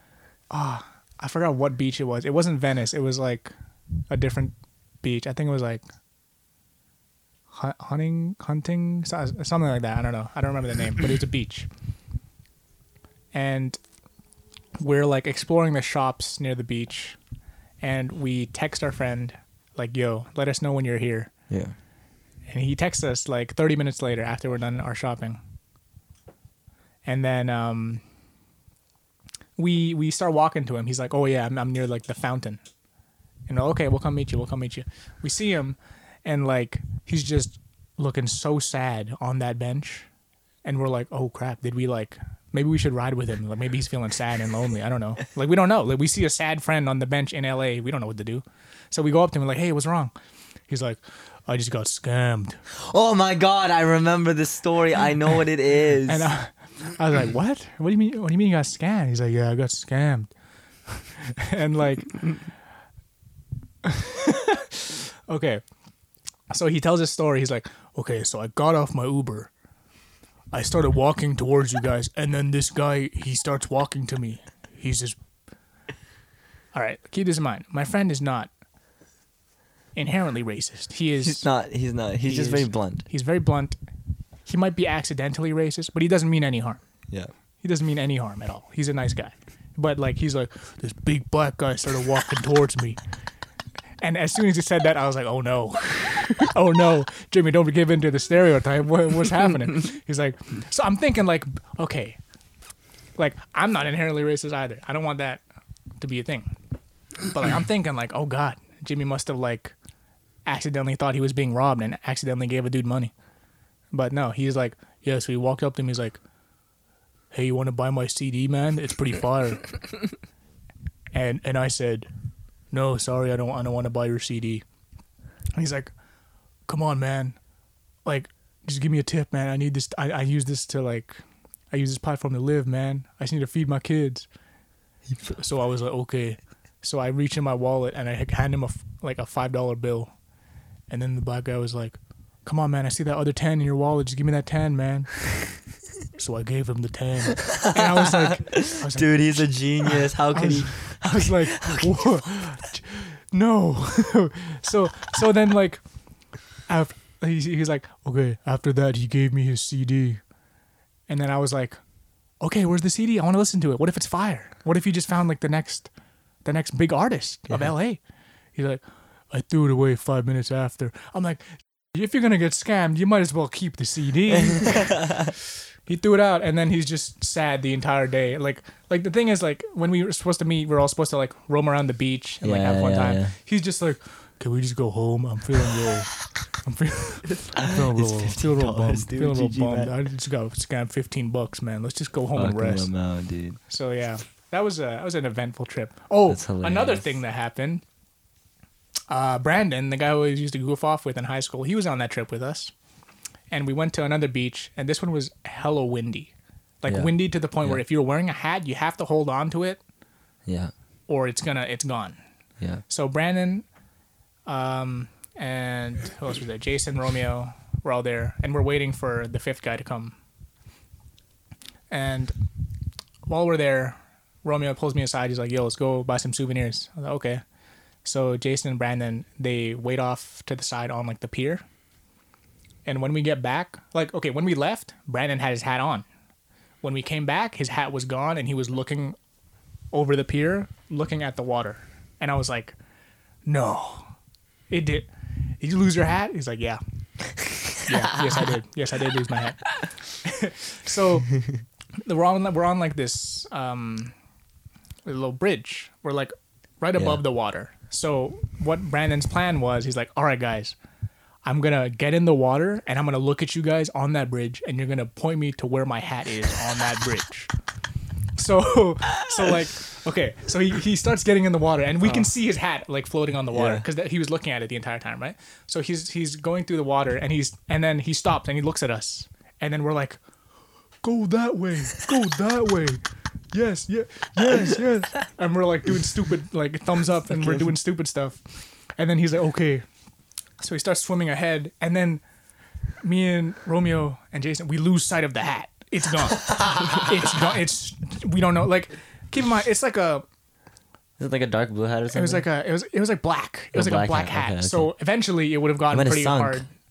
ah, I forgot what beach it was. It wasn't Venice. It was like a different beach. I think it was like hunting, hunting, something like that. I don't know. I don't remember the name, but it was a beach. And we're like exploring the shops near the beach, and we text our friend like, "Yo, let us know when you're here." Yeah. and he texts us like 30 minutes later after we're done our shopping and then um we we start walking to him he's like oh yeah i'm, I'm near like the fountain and we're, okay we'll come meet you we'll come meet you we see him and like he's just looking so sad on that bench and we're like oh crap did we like maybe we should ride with him like maybe he's feeling sad and lonely i don't know like we don't know like we see a sad friend on the bench in la we don't know what to do so we go up to him and like hey what's wrong he's like i just got scammed Oh my god, I remember this story. I know what it is. And uh, I was like, "What? What do you mean? What do you mean you got scammed?" He's like, "Yeah, I got scammed." and like, okay, so he tells his story. He's like, "Okay, so I got off my Uber. I started walking towards you guys, and then this guy he starts walking to me. He's just all right. Keep this in mind. My friend is not inherently racist. He is. he's not. He's not. He's He just is. very blunt. He's very blunt. He might be accidentally racist, but he doesn't mean any harm. Yeah. He doesn't mean any harm at all. He's a nice guy. But like he's like, this big black guy started walking towards me. And as soon as he said that, I was like, oh no. oh no. Jimmy, don't give in to the stereotype. What, what's happening? He's like, so I'm thinking like, okay. Like, I'm not inherently racist either. I don't want that to be a thing. But like I'm thinking like, oh God, Jimmy must have like accidentally thought he was being robbed and accidentally gave a dude money. But no, he's like, yeah, so he walked up to him, he's like, Hey, you wanna buy my CD, man? It's pretty fire. and and I said, No, sorry, I don't I don't wanna buy your CD. And he's like, Come on, man. Like, just give me a tip, man. I need this I, I use this to like I use this platform to live, man. I just need to feed my kids. So I was like, okay. So I reach in my wallet and I hand him a like a five dollar bill, and then the black guy was like, "Come on, man! I see that other ten in your wallet. Just give me that ten, man." so I gave him the ten, and I was like, I was like, Dude, he's a genius. How could he? I was like, no. so so then like, after he's, he's like, okay. After that, he gave me his CD, and then I was like, okay, where's the CD? I want to listen to it. What if it's fire? What if you just found like the next, the next big artist of LA? He's like, I threw it away five minutes after. I'm like, if you're gonna get scammed, you might as well keep the CD. he threw it out, and then he's just sad the entire day. Like, like the thing is, like when we were supposed to meet, we are all supposed to like roam around the beach and like have fun yeah, time. yeah. He's just like, can we just go home? I'm feeling real. I'm feeling, I'm feeling real, It's feeling real $15, bummed. dude. Feeling real GG, bummed. man. I just got scammed 15 bucks, man. Let's just go home and rest. out, dude. So yeah, that was a that was an eventful trip. Oh, That's hilarious. another thing that happened. Uh, Brandon, the guy who I used to goof off with in high school, he was on that trip with us, and we went to another beach, and this one was hella windy, like Yeah. windy to the point where if you're wearing a hat, you have to hold on to it, Yeah. or it's gonna it's gone. Yeah. So Brandon, um, and who else was there? Jason, Romeo, we're all there, and we're waiting for the fifth guy to come. And while we're there, Romeo pulls me aside. He's like, "Yo, let's go buy some souvenirs." I was like, "Okay." So Jason and Brandon they wait off to the side on like the pier. And when we get back, like okay, when we left, Brandon had his hat on. When we came back, his hat was gone, and he was looking over the pier, looking at the water. And I was like, "No, it did. Did you lose your hat?" He's like, "Yeah, yeah, yes, I did. Yes, I did lose my hat." so we're on we're on like this um little bridge. We're like right above Yeah. the water. So what Brandon's plan was, he's like, "All right, guys, I'm gonna get in the water and I'm gonna look at you guys on that bridge, and you're gonna point me to where my hat is on that bridge." so so like okay so he, he starts getting in the water and we can oh. see his hat like floating on the water Yeah. because he was looking at it the entire time right? So he's he's going through the water and he's and then he stops and he looks at us. And then we're like go that way go that way. Yes yeah yes yes. And we're like doing stupid like thumbs up and we're doing stupid stuff. And then he's like okay so he starts swimming ahead and then me and Romeo and Jason, we lose sight of the hat. It's gone. it's gone. It's we don't know. Like, keep in mind, it's like a. Is it like a dark blue hat or something? It was like a. It was. It was like black. It was A like a black black hat, hat. okay, okay. So eventually, it would have gotten pretty sunk. hard.